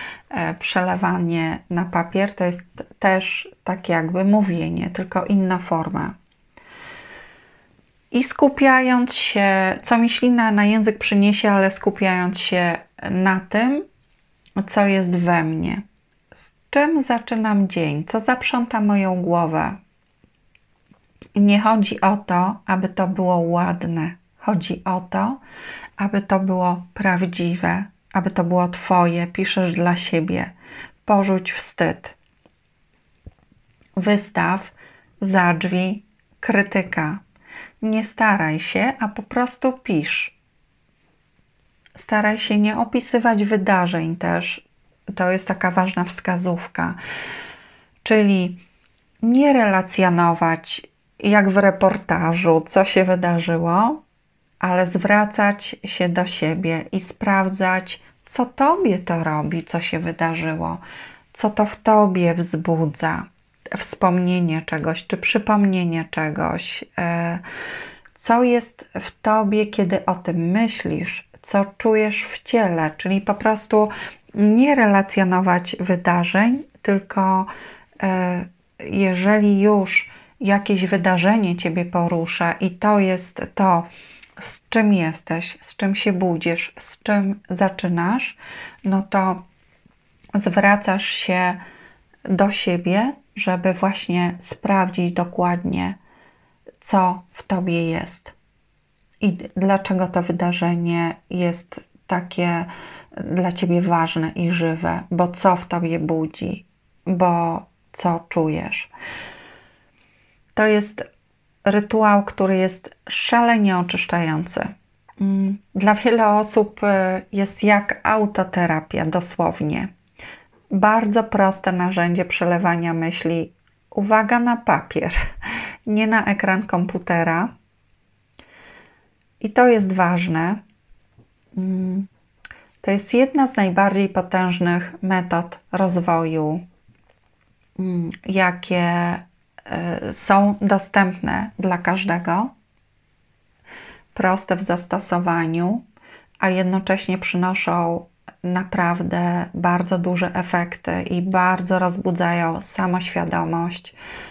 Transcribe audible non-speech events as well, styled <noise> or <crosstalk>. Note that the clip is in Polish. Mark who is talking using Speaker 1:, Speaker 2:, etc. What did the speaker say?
Speaker 1: e, przelewanie na papier, to jest też tak jakby mówienie, tylko inna forma. I skupiając się, co mi ślina na język przyniesie, ale skupiając się na tym, co jest we mnie. Z czym zaczynam dzień? Co zaprząta moją głowę? Nie chodzi o to, aby to było ładne, Chodzi o to, aby to było prawdziwe, aby to było Twoje, piszesz dla siebie. Porzuć wstyd. Wystaw za drzwi krytyka. Nie staraj się, a po prostu pisz. Staraj się nie opisywać wydarzeń też. To jest taka ważna wskazówka. Czyli nie relacjonować jak w reportażu, co się wydarzyło, ale zwracać się do siebie i sprawdzać, co tobie to robi, co się wydarzyło, co to w tobie wzbudza. Wspomnienie czegoś czy przypomnienie czegoś, e, co jest w tobie, kiedy o tym myślisz, co czujesz w ciele, czyli po prostu nie relacjonować wydarzeń, tylko e, jeżeli już jakieś wydarzenie ciebie porusza i to jest to, z czym jesteś, z czym się budzisz, z czym zaczynasz, no to zwracasz się do siebie, żeby właśnie sprawdzić dokładnie, co w tobie jest i dlaczego to wydarzenie jest takie dla ciebie ważne i żywe, bo co w tobie budzi, bo co czujesz. To jest rytuał, który jest szalenie oczyszczający. Mm, dla wielu osób y, jest jak autoterapia, dosłownie. Bardzo proste narzędzie przelewania myśli. Uwaga na papier, <laughs> nie na ekran komputera. I to jest ważne. Mm, to jest jedna z najbardziej potężnych metod rozwoju, mm, jakie są dostępne dla każdego, proste w zastosowaniu, a jednocześnie przynoszą naprawdę bardzo duże efekty i bardzo rozbudzają samoświadomość.